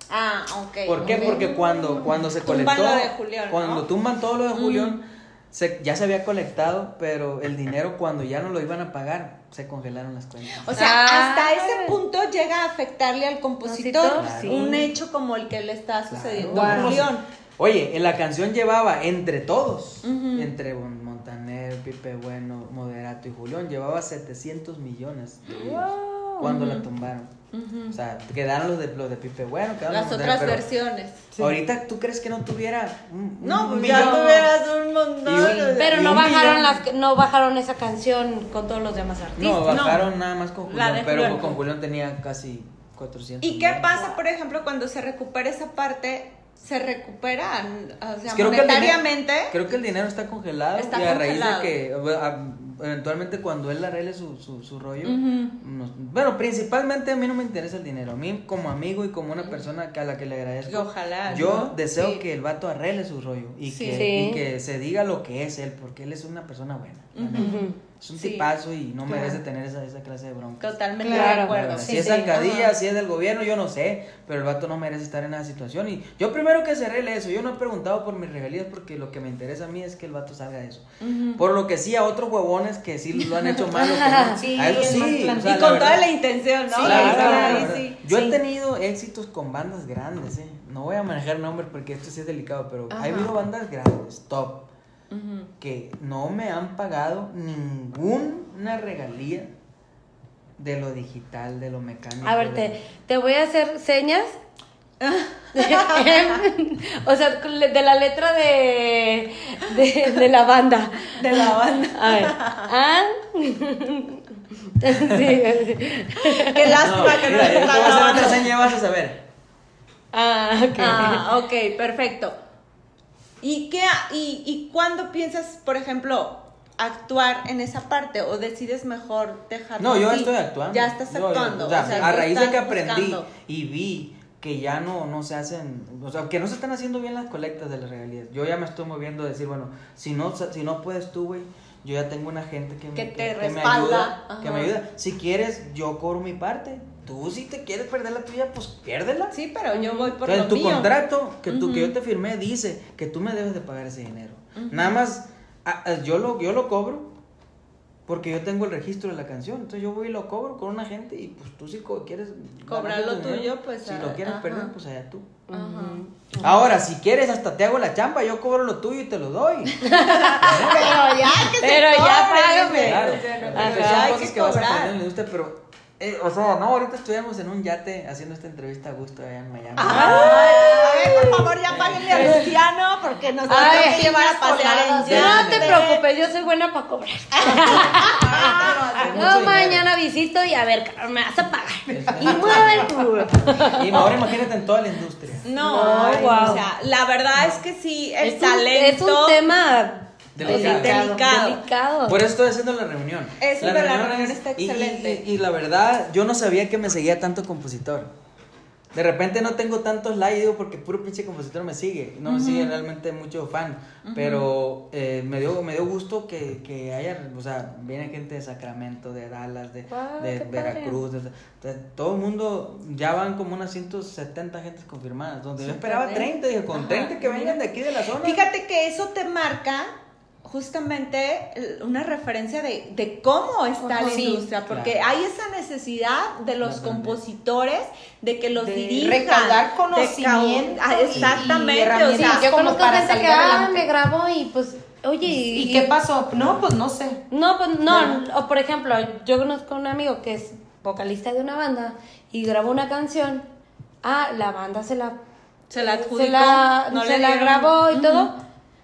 Ah, ok. ¿Por qué? Porque cuando, cuando se Tumban colectó, lo de Julián, cuando ¿no? tumban todo lo de Julián, se, ya se había colectado, pero el dinero cuando ya no lo iban a pagar, se congelaron las cuentas. O sea, Ah. hasta ese punto llega a afectarle al compositor un hecho como el que le está sucediendo Claro. a Julián. Oye, en la canción llevaba entre todos, entre Pipe Bueno, Moderato y Julián, llevaba 700 millones de views cuando la tumbaron. O sea, quedaron los de, los de Pipe Bueno, quedaron Las los de otras versiones. Ahorita, ¿tú crees que no tuviera un, un No, pues millón? ya tuvieras un montón. Un- Pero no un bajaron las no bajaron esa canción con todos los demás artistas. No, bajaron nada más con Julián, pero Julián. con Julián tenía casi 400 ¿Y qué pasa, por ejemplo, cuando se recupera esa parte? Se recuperan, o sea, Creo que el monetariamente. dinero- creo que el dinero está congelado Está y a raíz de que eventualmente cuando él arregle su, su, su rollo, nos- bueno, principalmente a mí no me interesa el dinero, a mí como amigo y como una persona que a la que le agradezco, Ojalá, yo ¿no? deseo Sí. que el vato arregle su rollo y, Sí. que, Sí. y que se diga lo que es él, porque él es una persona buena. neta. Es un Sí. tipazo y no Claro. merece tener esa, esa clase de bronca. Totalmente Claro. de acuerdo. Si Sí, es sí. zancadilla, Ajá. si es del gobierno, yo no sé, pero el vato no merece estar en esa situación. Y yo primero que se eso, yo no he preguntado por mis regalías porque lo que me interesa a mí es que el vato salga de eso. Por lo que sí, a otros huevones que sí lo han hecho mal, no, Sí, a eso sí. o sea, y con verdad- toda la intención, ¿no? Sí, sí. Yo Sí. he tenido éxitos con bandas grandes, ¿eh? No voy a manejar nombres porque esto sí es delicado, pero Ajá. ha habido bandas grandes, top, Que no me han pagado ninguna regalía de lo digital, de lo mecánico. A ver, de- te, te voy a hacer señas. o sea, de la letra de, de, de la banda. De la banda. A ver. Ah. Sí, sí. Qué lástima que no mira, se yo te voy a hacer otra seña vas a saber. Ah, ok. Ah, ok, perfecto. ¿Y qué y, y cuándo piensas, por ejemplo, actuar en esa parte o decides mejor dejarlo No, yo así? estoy actuando. Ya estás Yo- yo- actuando. o sea, o sea, a raíz de que aprendí buscando. y vi que ya no, no se hacen, o sea, que no se están haciendo bien las colectas de las regalías. Yo ya me estoy moviendo a decir, bueno, si no, si no puedes tú, güey, yo ya tengo una gente que me, Que te me respalda. ayuda, que me ayuda. Si quieres, yo cobro mi parte. Tú si te quieres perder la tuya, pues piérdela. Sí, pero yo voy por Entonces, lo en tu mío. contrato que, tú, que yo te firmé dice que tú me debes de pagar ese dinero. Nada más, yo lo, yo lo cobro porque yo tengo el registro de la canción. Entonces yo voy y lo cobro con una gente y pues tú si co- quieres Cobrar lo dinero, tuyo, pues, Si lo quieres ajá. perder, pues allá tú. Ajá. Ahora, si quieres, hasta te hago la chamba, yo cobro lo tuyo y te lo doy. Pero ya que se Pero ya cobre, págame. Claro. Pero Ya hay que vas pero, eh, o sea, no, ahorita estuviéramos en un yate haciendo esta entrevista a gusto allá en Miami. Ay, por favor, ya páguenle a Luciano porque nos va a llevar a pasear en voladas, yate. No te preocupes, yo soy buena para cobrar. Ah, Yo dinero. mañana visito y a ver, me vas a pagar. Y mueve el culo. Y ahora imagínate en toda la industria. No, Ay, guau. o sea, la verdad es que sí, el Es un, talento es un tema Delicado. delicado. delicado. Por eso estoy haciendo la reunión. Eso la de la reunión está y- y- excelente. Y, y la verdad, yo no sabía que me seguía tanto compositor. De repente no tengo tantos likes, digo, porque puro pinche compositor me sigue. No me sigue realmente mucho fan. Pero eh, me, dio, me dio gusto que, que haya, o sea, viene gente de Sacramento, de Dallas, de, Ah, de. Veracruz. de- de- todo el mundo, ya van como unas 170 gentes confirmadas. Donde yo esperaba bien. 30, dije, con 30 que vengan de aquí de la zona. Fíjate que eso te marca justamente el- una referencia de, de cómo está la Sí, industria, porque claro. hay esa necesidad de los compositores de que los De dirijan, recaudar de conocimiento cau- ah, y- exactamente, y o herramientas. sea, Sí, yo como conozco para gente salir que ah, me grabó y pues, oye, ¿Y qué pasó? No, pues no sé. No, pues no, o por ejemplo, yo conozco a un amigo que es vocalista de una banda y grabó una canción. Ah, la banda se la se la adjudicó, se la, no se le la grabó y todo.